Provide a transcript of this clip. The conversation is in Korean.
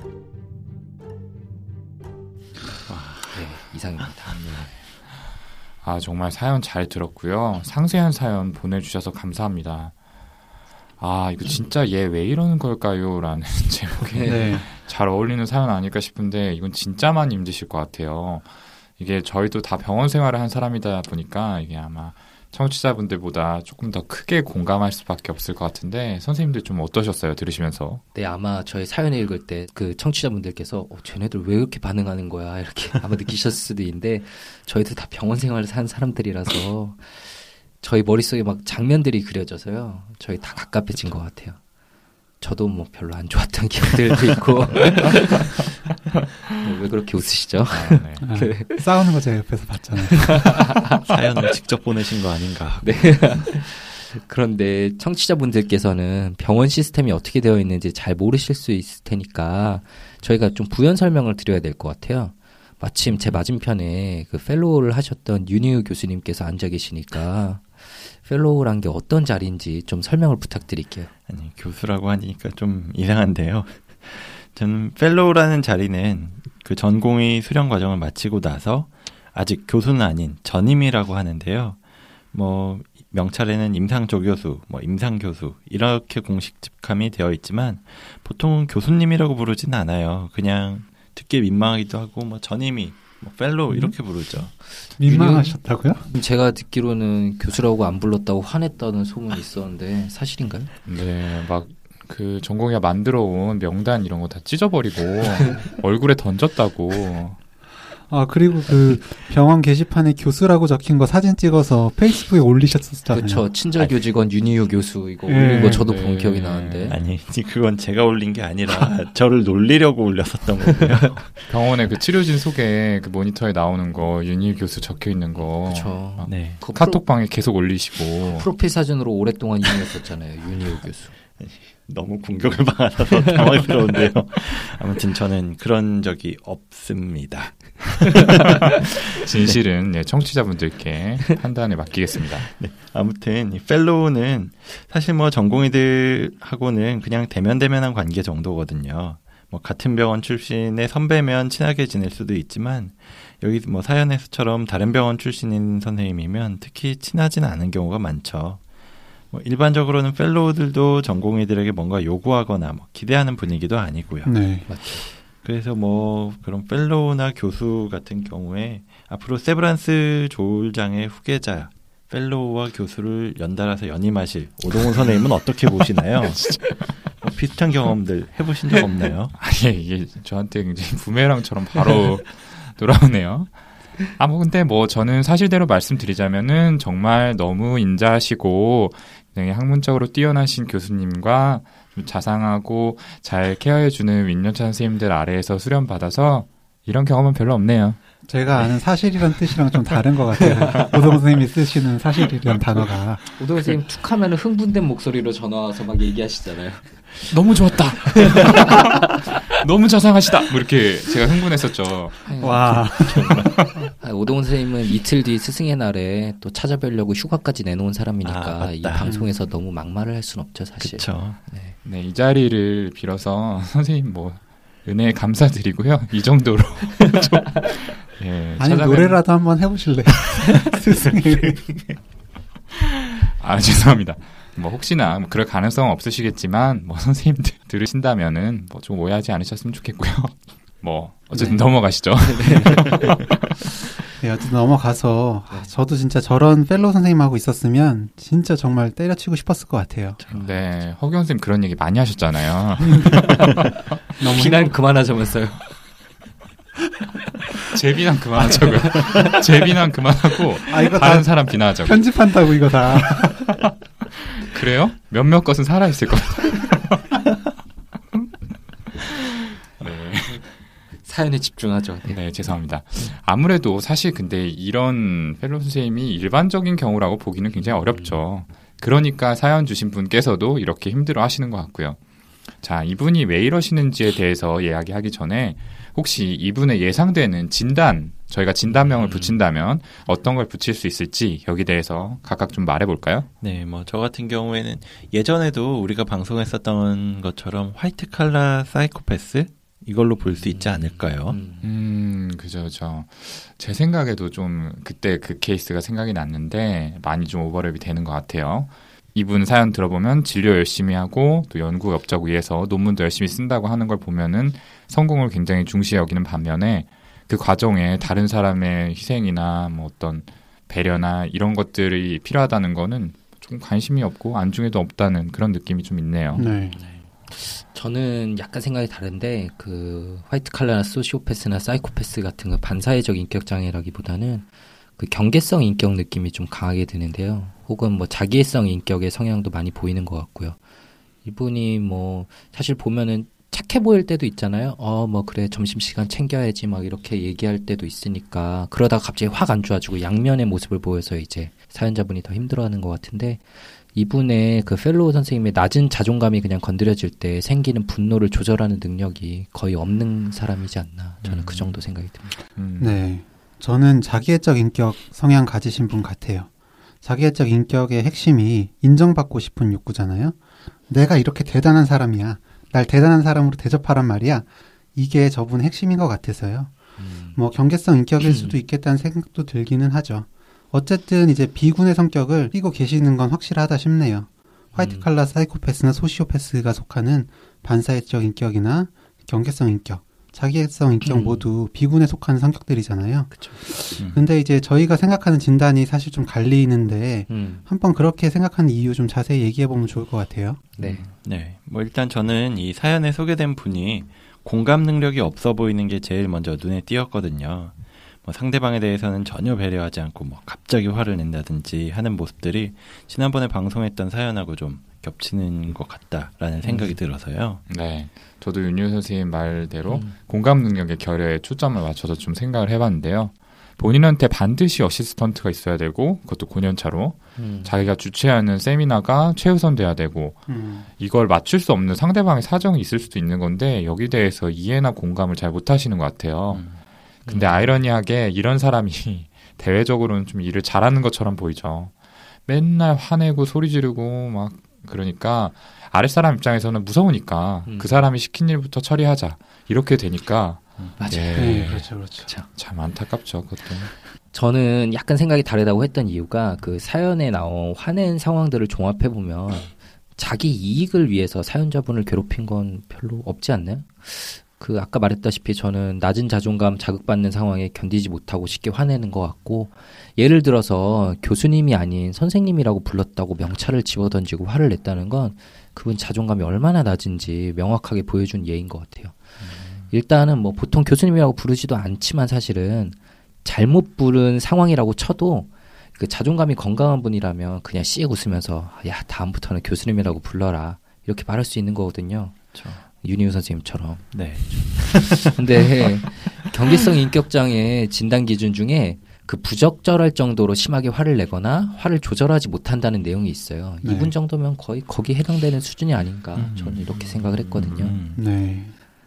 네, 이상입니다. 아, 정말 사연 잘 들었고요. 상세한 사연 보내주셔서 감사합니다. 아, 이거 진짜 얘 왜 이러는 걸까요? 라는 제목에 네. 잘 어울리는 사연 아닐까 싶은데 이건 진짜 많이 힘드실 것 같아요. 이게 저희도 다 병원 생활을 한 사람이다 보니까 이게 아마 청취자분들보다 조금 더 크게 공감할 수밖에 없을 것 같은데 선생님들 좀 어떠셨어요? 들으시면서? 네, 아마 저희 사연을 읽을 때 그 청취자분들께서 어, 쟤네들 왜 이렇게 반응하는 거야 이렇게 아마 느끼셨을 수도 있는데 저희도 다 병원 생활을 산 사람들이라서 저희 머릿속에 막 장면들이 그려져서요. 저희 다 가깝해진 것 같아요. 저도 뭐 별로 안 좋았던 기억들도 있고 네, 왜 그렇게 웃으시죠? 아, 네. 아, 네. 싸우는 거 제가 옆에서 봤잖아요. 사연을 직접 보내신 거 아닌가. 네. 그런데 청취자분들께서는 병원 시스템이 어떻게 되어 있는지 잘 모르실 수 있을 테니까 저희가 좀 부연 설명을 드려야 될 것 같아요. 마침 제 맞은편에 그 펠로우를 하셨던 윤희우 교수님께서 앉아 계시니까 펠로우란 게 어떤 자리인지 좀 설명을 부탁드릴게요. 아니, 교수라고 하니까 좀 이상한데요. 저는 펠로우라는 자리는 그 전공의 수련 과정을 마치고 나서 아직 교수는 아닌 전임이라고 하는데요. 뭐 명찰에는 임상 조교수, 뭐 임상 교수 이렇게 공식 직함이 되어 있지만 보통은 교수님이라고 부르진 않아요. 그냥 듣기 민망하기도 하고 뭐 전임이, 뭐 펠로우 이렇게 부르죠. 민망하셨다고요? 제가 듣기로는 교수라고 안 불렀다고 화냈다는 소문이 있었는데 사실인가요? 네, 막 그 전공이가 만들어 온 명단 이런 거 다 찢어버리고 얼굴에 던졌다고. 아 그리고 그 병원 게시판에 교수라고 적힌 거 사진 찍어서 페이스북에 올리셨었잖아요. 그렇죠. 친절 교직원 윤희우 교수 이거 예. 올린 거 저도 네. 본 기억이 나는데. 아니, 그건 제가 올린 게 아니라 저를 놀리려고 올렸었던 거고요. 병원의 그 치료진 속에 그 모니터에 나오는 거 윤희 교수 적혀 있는 거 그렇죠. 네. 그 카톡방에 계속 올리시고 프로필 사진으로 오랫동안 이용했었잖아요. 윤희우 교수. 너무 공격을 받아서 당황스러운데요. 아무튼 저는 그런 적이 없습니다. 진실은 예, 청취자분들께 판단에 맡기겠습니다. 아무튼 이 펠로우는 사실 뭐 전공의들하고는 그냥 대면대면한 관계 정도거든요. 뭐 같은 병원 출신의 선배면 친하게 지낼 수도 있지만 여기 뭐 사연에서처럼 다른 병원 출신인 선생님이면 특히 친하진 않은 경우가 많죠. 뭐 일반적으로는 펠로우들도 전공의들에게 뭔가 요구하거나 뭐 기대하는 분위기도 아니고요. 네. 맞죠. 그래서 뭐 그런 펠로우나 교수 같은 경우에 앞으로 세브란스 조울장의 후계자 펠로우와 교수를 연달아서 연임하실 오동훈 선생님은 어떻게 보시나요? 뭐 비슷한 경험들 해보신 적 없나요? 아예 이게 저한테 굉장히 부메랑처럼 바로 돌아오네요. 아, 뭐, 근데 뭐, 저는 사실대로 말씀드리자면은 정말 너무 인자하시고, 굉장히 학문적으로 뛰어나신 교수님과 좀 자상하고 잘 케어해주는 윈년차 선생님들 아래에서 수련 받아서 이런 경험은 별로 없네요. 제가 아는 사실이란 뜻이랑 좀 다른 것 같아요. 오동 선생님이 쓰시는 사실이란 단어가 오동 선생님 툭 하면 흥분된 목소리로 전화 와서 막 얘기하시잖아요. 너무 좋았다! 너무 자상하시다! 뭐 이렇게 제가 흥분했었죠. 와 아, 오동훈 선생님은 이틀 뒤 스승의 날에 또 찾아뵈려고 휴가까지 내놓은 사람이니까 아. 이 방송에서 너무 막말을 할 수는 없죠, 사실. 그쵸. 네, 이 자리를 빌어서 선생님 뭐, 은혜에 감사드리고요. 이 정도로. 좀, 예, 아니 찾아뵙- 노래라도 한번 해보실래요? 스승의 아, 죄송합니다. 뭐, 혹시나, 뭐 그럴 가능성은 없으시겠지만, 뭐, 선생님들 들으신다면은, 뭐, 좀 오해하지 않으셨으면 좋겠고요. 뭐, 어쨌든 네. 넘어가시죠. 네, 어쨌든 넘어가서 아, 저도 진짜 저런 펠로우 선생님하고 있었으면 진짜 정말 때려치고 싶었을 것 같아요. 네, 허경 선생님 그런 얘기 많이 하셨잖아요. 너무 비난 그만하자면서요. 제 비난 그만하자고요. 제 비난 그만하고, 아 이거 다른 다 사람 비난하자고. 편집한다고 이거 다. 그래요? 몇몇 것은 살아있을 겁니다. 네. 사연에 집중하죠. 네. 네, 죄송합니다. 아무래도 사실 근데 이런 펠로 선생님이 일반적인 경우라고 보기는 굉장히 어렵죠. 그러니까 사연 주신 분께서도 이렇게 힘들어 하시는 것 같고요. 자, 이분이 왜 이러시는지에 대해서 이야기하기 전에 혹시 이분의 예상되는 진단 저희가 진단명을 음. 붙인다면 어떤 걸 붙일 수 있을지 여기 대해서 각각 좀 말해 볼까요? 네, 뭐 저 같은 경우에는 예전에도 우리가 방송했었던 것처럼 화이트 칼라 사이코패스 이걸로 볼 수 있지 않을까요? 음. 음, 그죠, 그죠. 제 생각에도 좀 그때 그 케이스가 생각이 났는데 많이 좀 오버랩이 되는 것 같아요. 이분 사연 들어보면 진료 열심히 하고 또 연구 업적 위해서 논문도 열심히 쓴다고 하는 걸 보면은 성공을 굉장히 중시 여기는 반면에 그 과정에 다른 사람의 희생이나 뭐 어떤 배려나 이런 것들이 필요하다는 거는 좀 관심이 없고 안중에도 없다는 그런 느낌이 좀 있네요. 네. 저는 약간 생각이 다른데 그 화이트 칼라나 소시오패스나 사이코패스 같은 그 반사회적 인격 장애라기보다는 그 경계성 인격 느낌이 좀 강하게 드는데요. 혹은 뭐 자기애성 인격의 성향도 많이 보이는 것 같고요. 이분이 뭐 사실 보면은 착해 보일 때도 있잖아요. 어, 뭐 그래 점심 시간 챙겨야지 막 이렇게 얘기할 때도 있으니까 그러다가 갑자기 확 안 좋아지고 양면의 모습을 보여서 이제 사연자분이 더 힘들어하는 것 같은데 이분의 그 펠로우 선생님의 낮은 자존감이 그냥 건드려질 때 생기는 분노를 조절하는 능력이 거의 없는 사람이지 않나 저는 그 정도 생각이 듭니다. 음. 네. 저는 자기애적 인격 성향 가지신 분 같아요. 자기애적 인격의 핵심이 인정받고 싶은 욕구잖아요. 내가 이렇게 대단한 사람이야. 날 대단한 사람으로 대접하란 말이야. 이게 저분의 핵심인 것 같아서요. 뭐 경계성 인격일 수도 있겠다는 생각도 들기는 하죠. 어쨌든 이제 비군의 성격을 띠고 계시는 건 확실하다 싶네요. 화이트 음. 칼라 사이코패스나 소시오패스가 속하는 반사회적 인격이나 경계성 인격, 자기애성 인격 음. 모두 비군에 속하는 성격들이잖아요. 그쵸. 음. 근데 이제 저희가 생각하는 진단이 사실 좀 갈리는데 음, 한번 그렇게 생각하는 이유 좀 자세히 얘기해 보면 좋을 것 같아요. 네. 네, 뭐 일단 저는 이 사연에 소개된 분이 공감 능력이 없어 보이는 게 제일 먼저 눈에 띄었거든요. 뭐 상대방에 대해서는 전혀 배려하지 않고 뭐 갑자기 화를 낸다든지 하는 모습들이 지난번에 방송했던 사연하고 좀 겹치는 것 같다라는 생각이 들어서요. 네. 저도 윤유 선생님 말대로 음. 공감 능력의 결여에 초점을 맞춰서 좀 생각을 해봤는데요. 본인한테 반드시 어시스턴트가 있어야 되고 그것도 9년차로 음. 자기가 주최하는 세미나가 최우선 돼야 되고 음. 이걸 맞출 수 없는 상대방의 사정이 있을 수도 있는 건데 여기 대해서 이해나 공감을 잘 못하시는 것 같아요. 음. 근데 아이러니하게 이런 사람이 대외적으로는 좀 일을 잘하는 것처럼 보이죠. 맨날 화내고 소리 지르고 막 그러니까 아랫사람 입장에서는 무서우니까 음. 그 사람이 시킨 일부터 처리하자 이렇게 되니까 맞아요. 예, 네, 그렇죠, 그렇죠. 참 안타깝죠 그것도. 저는 약간 생각이 다르다고 했던 이유가 그 사연에 나온 화낸 상황들을 종합해 보면 자기 이익을 위해서 사연자분을 괴롭힌 건 별로 없지 않나요? 그 아까 말했다시피 저는 낮은 자존감 자극받는 상황에 견디지 못하고 쉽게 화내는 것 같고 예를 들어서 교수님이 아닌 선생님이라고 불렀다고 명찰을 집어던지고 화를 냈다는 건 그분 자존감이 얼마나 낮은지 명확하게 보여준 예인 것 같아요. 일단은 뭐 보통 교수님이라고 부르지도 않지만 사실은 잘못 부른 상황이라고 쳐도 그 자존감이 건강한 분이라면 그냥 씩 웃으면서 야 다음부터는 교수님이라고 불러라 이렇게 말할 수 있는 거거든요. 그렇죠. 윤희우 선생님처럼. 네. 근데 경계성 인격장애 진단 기준 중에 그 부적절할 정도로 심하게 화를 내거나 화를 조절하지 못한다는 내용이 있어요. 네. 이분 정도면 거의 거기 해당되는 수준이 아닌가 음. 저는 이렇게 생각을 했거든요. 음. 네.